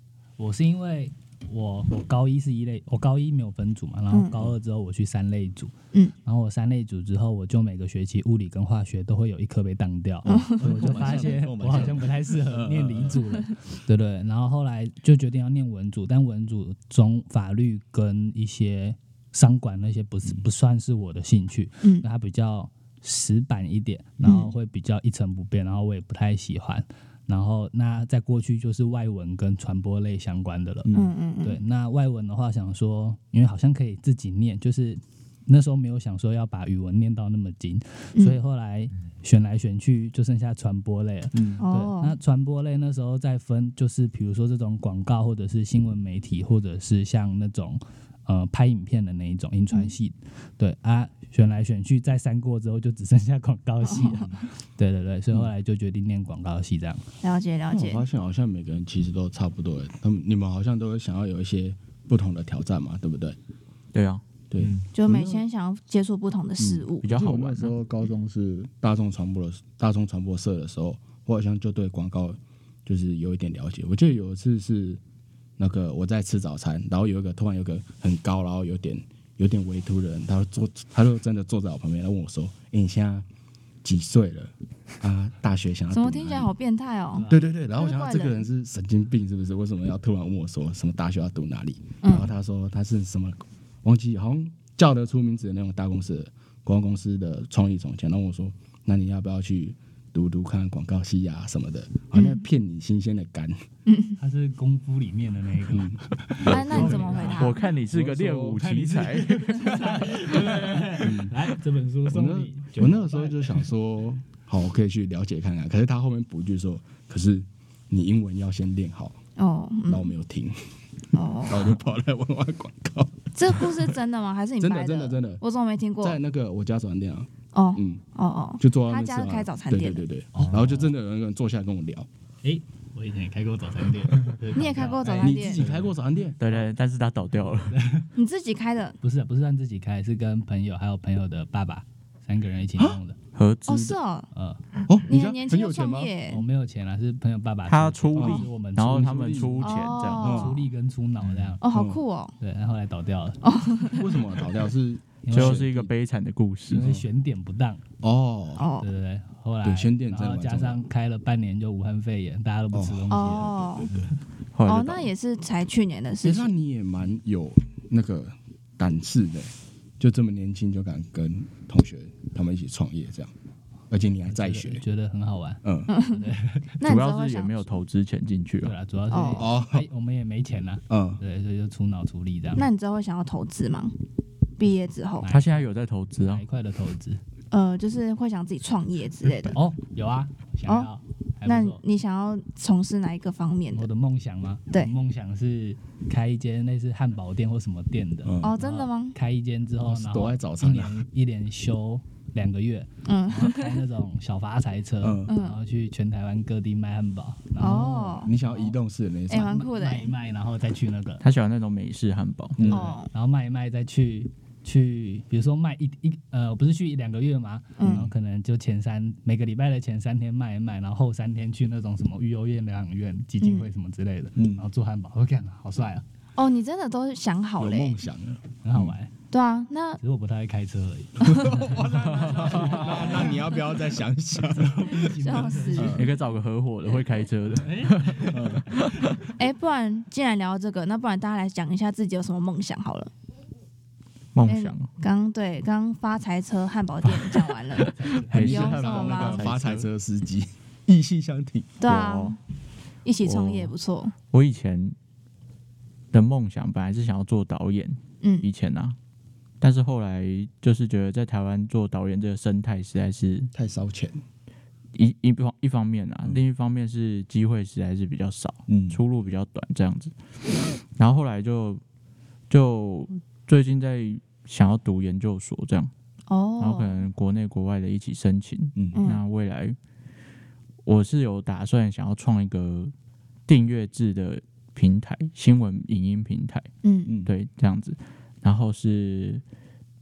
我是因为我我高一是一类，我高一没有分组嘛，然后嗯高二之后我去三类组，嗯，然后我三类组之后，我就每个学期物理跟化学都会有一科被当掉，哦所以我就发现跟我蛮像的我好像不太适合念理组嗯了，对对，然后后来就决定要念文组，但文组中法律跟一些商管那些不是不算是我的兴趣，嗯它比较死板一点，然后会比较一成不变，然后我也不太喜欢。然后那在过去就是外文跟传播类相关的了。嗯嗯嗯，对，那外文的话，想说，因为好像可以自己念，就是那时候没有想说要把语文念到那么精，嗯所以后来选来选去就剩下传播类了。嗯哦对，，那传播类那时候再分，就是比如说这种广告，或者是新闻媒体，或者是像那种呃拍影片的那一种，银传系，对啊，选来选去，再三过之后就只剩下广告系了， 对对对，所以后来就决定念广告系这样，了解了但我解，发现好像每个人其实都差不多，他们你们好像都会想要有一些不同的挑战嘛，对不对？对啊，对，嗯就每天想要接触不同的事物比。较我好玩那啊、时候高中是大众传播的大众传播社的时候，我好像就对广告就是有一点了解。我记得有一次是那个我在吃早餐，然后有一个突然有个很高，然后有点有点微凸的人，他坐他就真的坐在我旁边，他问我说：“诶你现在几岁了？啊，大学想要怎么读听起哪来里好变态哦？对对对，然后我怪想怪到的这个人是神经病是不是？为什么要突然问我说什么大学要读哪里？嗯然后他说他是什么，忘记好像叫得出名字的那种大公司的广告公司的创意总监。然后我说，那你要不要去读读看广告系啊什么的？好像骗你新鲜的肝。他嗯是功夫里面的那一个，嗯那哎那你怎么回答？我看你是个练武奇才， 来这本书我送那你，我那个时候就想说，好，我可以去了解看看。可是他后面补一句说，可是你英文要先练好。哦然后我没有听，哦，然后我就跑来问问广告，这故事真的吗？还是你真的掰真的真的我怎么没听过？在那个我家转店啊，哦嗯，哦哦，就坐在他那边家吃是饭开早餐店的对对对对，然后就真的有那个人坐下来跟我聊，哎，我以前也开过 早餐店，你也开过早哎餐你自店己，开过早餐店，对对，但是他倒掉了，你自己开的？不是不是让自己开，是跟朋友还有朋友的爸爸三个人一起弄的。合资哦，的是哦，呃，哦，你家很年轻很有就钱创吗？业我，没有钱啦，啊是朋友爸爸他出出钱力就是我们出，然后他们出钱这样，哦出力跟出脑这样。哦，好酷哦，嗯对，然后后来倒掉了，哦为什么倒 掉是因最后为是一个悲惨的故事因。为选点不当，哦，哦对对对。后来对选点真的然后蛮重要加上开了半年就武汉肺炎，大家都不吃东西了。哦后来哦就，倒那了也是才去年的事其实情哎那。你也蛮有那个胆识的，就这么年轻就敢跟同学他们一起创业这样，而且你还在觉得学，觉得很好玩。嗯，那你主之后要会是也想没有投资钱进去对啊，啦，主要是哦哎我们也没钱啦，嗯，对，所以就出脑出力这样。那你之后会想要投资吗？毕业之后，他现在有在投资啊哪一，块的投资？呃，就是会想自己创业之类的。哦，有啊，想要，哦还不那错你想要从事哪一个方面我的？的梦想吗？对我梦想是开一间类似汉堡店或什么店的。嗯哦，真的吗？开一间之后，然躲后在早一餐啊，年一连休两个月，嗯然后开那种小发财车嗯，然后去全台湾各地卖汉堡，然后哦，你想要移动式的那哎，种，蛮酷的卖一欸。卖，然后再去那个，他喜欢那种美式汉堡，嗯哦，然后卖一卖，再去去，比如说卖一一呃，不是去一两个月嘛，嗯然后可能就前三每个礼拜的前三天卖一卖，然后后三天去那种什么育幼院、疗养院、基金会什么之类的，嗯然后做汉堡，我看好帅啊，哦，你真的都想好有嘞梦？想啊了，很好嗯玩。对啊，那只是我不太会开车而已。哦那那你要不要再想 想？笑死！你可以找个合伙的会开车的，哎，不然既然聊到这个，那不然大家来讲一下自己有什么梦想好了。梦哎想啊刚对，刚发财车汉堡店讲完了，哎美有式什汉么堡吗那个发财。车司机，意气相挺，对啊有，一起创业也不错。我以前的梦想本来是想要做导演，嗯以前啊，但是后来就是觉得在台湾做导演这个生态实在是太烧钱，一一方一方面啊，另一方面是机会实在是比较少，嗯出路比较短这样子。然后后来就就最近在想要读研究所这样，然后可哦，能国内国外的一起申请。嗯那未来我是有打算想要创一个订阅制的平台，新闻影音平台，嗯嗯，对，这样子。然后是